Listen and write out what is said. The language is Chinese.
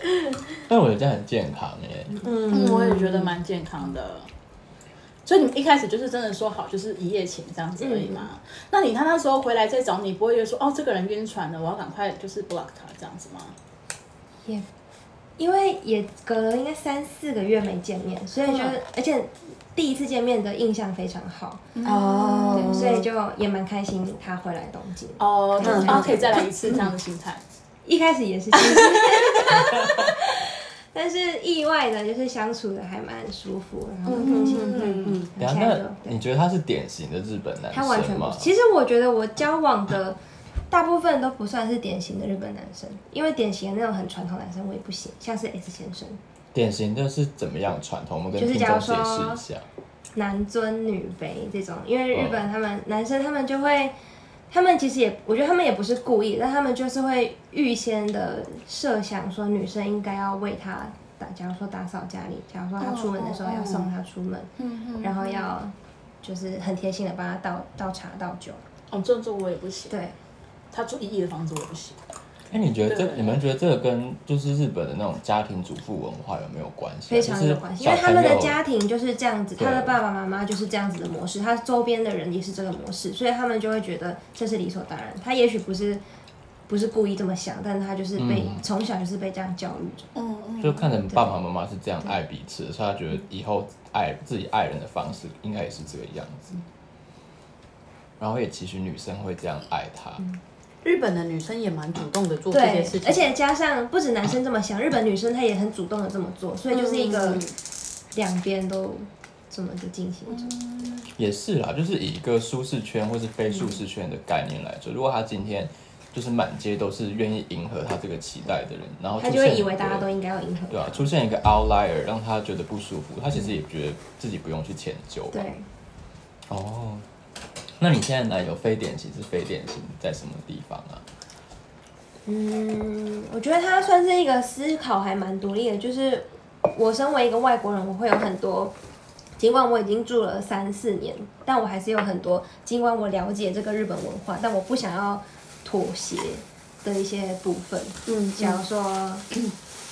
但我觉得这样很健康欸耶。嗯，我也觉得蛮健康的。所以你们一开始就是真的说好，就是一夜情这样子而已嘛？那你看那时候回来再找你，不会就说哦，这个人晕船了，我要赶快就是 block 他这样子吗？也因为也隔了应该三四个月没见面，所以就是、而且第一次见面的印象非常好，哦对，所以就也蛮开心他回来东京。哦，就是嗯哦，可以再来一次这样的心态。一开始也是新鲜的， 但是意外的就是相处的还蛮舒服，然后很开心。嗯嗯，等一现下，在那就你对，觉得他是典型的日本男他完全生不吗？。其实我觉得我交往的大部分都不算是典型的日本男生，因为典型的那种很传统男生我也不行，像是 S 先生，典型的是怎么样传统？我们跟就是听假众如解释一下。男尊女卑这种，因为日本他们、男生他们就会，他们其实也，我觉得他们也不是故意，但他们就是会预先的设想说女生应该要为他打，假如说打扫家里，假如说他出门的时候要送他出门，嗯然后要就是很贴心的帮他倒倒茶倒酒，哦，这种做我也不行，对，他住一亿的房子我也不行。哎、你觉得这对你们觉得这个跟就是日本的那种家庭主妇文化有没有关系啊？非常有关系，因为就是小他们的朋友家庭就是这样子，对他的爸爸妈妈就是这样子的模式，他周边的人也是这个模式，所以他们就会觉得这是理所当然。他也许不是不是故意这么想，但他就是被嗯从、小就是被这样教育着。嗯嗯，就看着爸爸妈妈是这样爱彼此的，所以他觉得以后爱自己爱人的方式应该也是这个样子。嗯然后也期许女生会这样爱他，嗯日本的女生也蛮主动的做这件对事情，，而且加上不止男生这么想，日本女生她也很主动的这么做，所以就是一个两边都这么的进行着。也是啦，就是以一个舒适圈或是非舒适圈的概念来说，如果他今天就是满街都是愿意迎合他这个期待的人，然后他哦出就会现以一为个大家都应该要迎合对啊，他，出现一个 outlier 让他觉得不舒服，他其实也觉得自己不用去迁就吧。对，哦，那你现在男友非典型是非典型在什么地方啊？嗯，我觉得他算是一个思考还蛮独立的，就是我身为一个外国人，我会有很多，尽管我已经住了三四年，但我还是有很多，尽管我了解这个日本文化，但我不想要妥协的一些部分。嗯假如说，